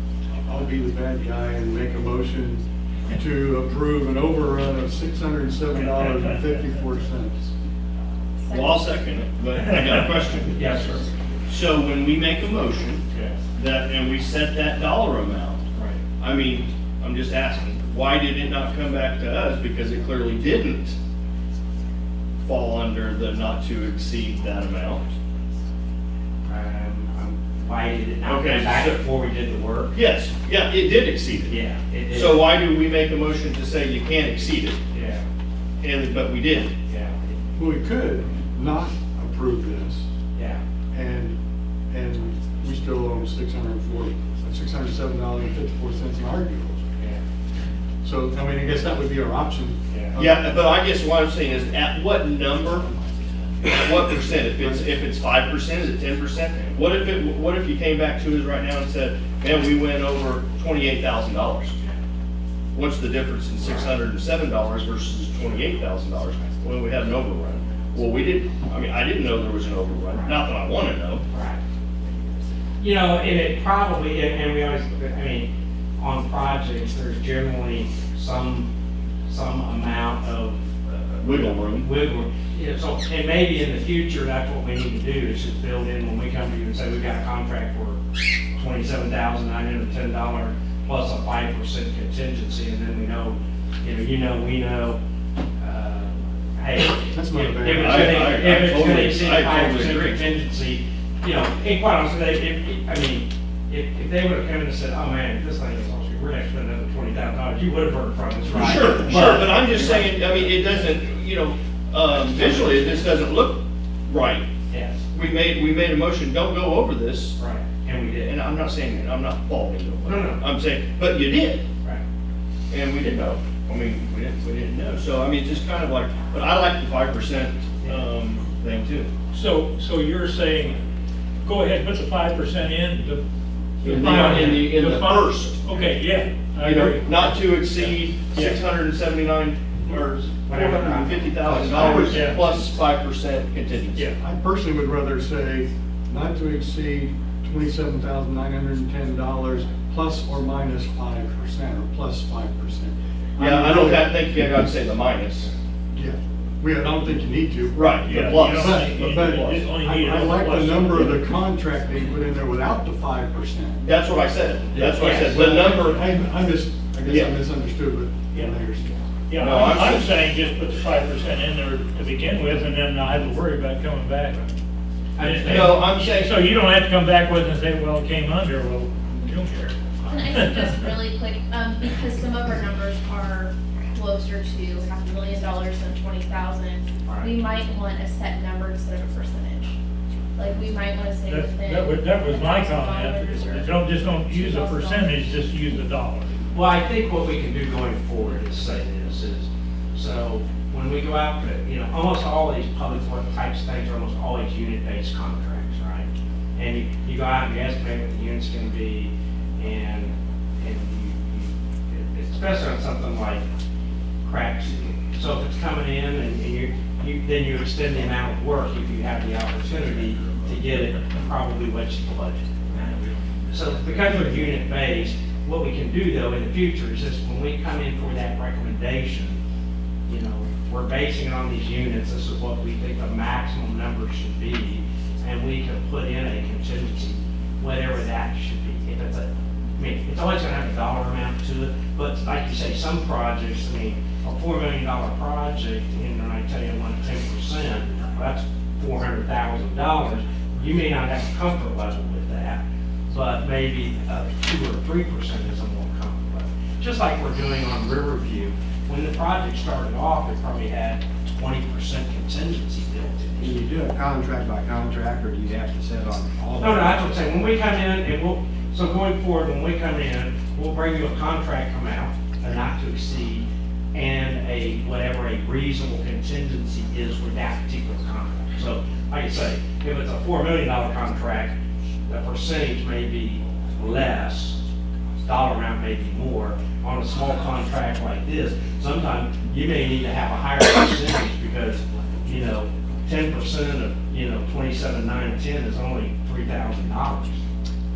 be the bad guy and make a motion to approve an overrun of six hundred and seven dollars and fifty-four cents. Well, I'll second it, but I got a question. Yes, sir. So when we make a motion Yes. that, and we set that dollar amount, Right. I mean, I'm just asking, why did it not come back to us? Because it clearly didn't fall under the not to exceed that amount. Um, um, Why did it not Okay, come back so- before we did the work? Yes, yeah, it did exceed it. Yeah. it is. So why do we make a motion to say you can't exceed it, Yeah, and, but we did? yeah, Well, we could not approve this yeah. and, and we still owe six hundred and forty, six hundred and seven dollars and fifty-four cents in our deals. Yeah. So, I mean, I guess that would be our option. Yeah. Yeah, but I guess what I'm saying is, at what number, at what percent, if it's, if it's five percent, is it ten percent? What if it, what if you came back to us right now and said, man, we went over twenty-eight thousand dollars? What's the difference in six hundred and seven dollars versus twenty-eight thousand dollars? Well, we had an overrun. Well, we didn't, I mean, I didn't know there was an overrun, not that I wanna know. Right. You know, and it probably, and and we always, I mean, on projects, there's generally some, some amount of uh, Wiggle room. wiggle. Yeah, so, and maybe in the future, that's what we need to do, is just build in when we come to you and say, we've got a contract for twenty-seven thousand nine hundred and ten dollar plus a five percent contingency, and then we know, you know, you know, we know, uh, hey. That's if- my if bad. it's I- gonna- I- I If it's gonna totally- exceed I five totally percent agree. contingency, you know, and quite honestly, they, if, I mean, if, if they would've come in and said, oh man, this thing is, awesome, we're gonna spend another twenty thousand dollars, you would've heard from us, right? Sure, sure, but I'm just saying, I mean, it doesn't, you know, um, visually, this doesn't look right. Yes. We made, we made a motion, don't go over this, Right, and we did, and I'm not saying, that I'm not faulting you. No, no. I'm saying, but you did, right. and we didn't know. I mean, we didn't, we didn't know, so I mean, just kind of like, but I like the five percent, um, thing too. So, so you're saying, go ahead, put the five percent in, the. In the, in the, in the fi- first, Okay, yeah, I you know, agree. not to exceed Yeah. six hundred and seventy-nine, or four Whatever. hundred and fifty thousand dollars Yeah. plus five percent contingency. Yeah, I personally would rather say not to exceed twenty-seven thousand nine hundred and ten dollars plus or minus five percent or plus five percent. Yeah, I don't have- think you gotta say the minus. Yeah, we, I don't think you need to. Right, Yeah, the you plus. But, You- but you only I need it I on the like the plus. number of the contract they put in there without the five percent. That's what I said, that's what I said, Yeah. the number. I, I mis, I guess Yeah. I misunderstood what the Yeah. mayor said. yeah, No, I'm, I'm- I'm saying just put the five percent in there to begin with, and then I have to worry about coming back. No, I'm saying- So you don't have to come back with it and say, well, it came under, well, you don't care. Can I suggest really quick, um, because some of our numbers are closer to half a million dollars than twenty thousand, we might want a set number instead of a percentage. Like, we might wanna say That, within. that was, that was my comment, $1,000 or- don't, just don't use a percentage, just use a dollar. Well, I think what we can do going forward is say this is, so when we go out, to, you know, almost all these public work types things are almost always unit-based contracts, right? And you, you go out and you estimate what the unit's gonna be and, and you, you, especially on something like cracks. So if it's coming in and and you, you, then you extend the amount of work if you have the opportunity to get it probably what you budget. So because we're unit based, what we can do though in the future is just when we come in for that recommendation, you know, we're basing it on these units, this is what we think the maximum number should be, and we can put in a contingency, whatever that should be. If it's a, I mean, it's always gonna have a dollar amount to it, but like you say, some projects, I mean, a four million dollar project, and I tell you, one ten percent, that's four hundred thousand dollars. You may not have a comfort level with that, but maybe uh, two or three percent is a more comfortable level. Just like we're doing on Riverview, when the project started off, it probably had twenty percent contingency built in. Can you do it contract by contract, or do you have to set on all? No, no, that's what I'm saying, when we come in and we'll, so going forward, when we come in, we'll bring you a contract amount, a not to exceed, and a, whatever a reasonable contingency is for that particular contract. So, like I say, if it's a four million dollar contract, the percentage may be less, dollar amount may be more. On a small contract like this, sometimes you may need to have a higher percentage because, you know, ten percent of, you know, twenty-seven, nine, ten is only three thousand dollars.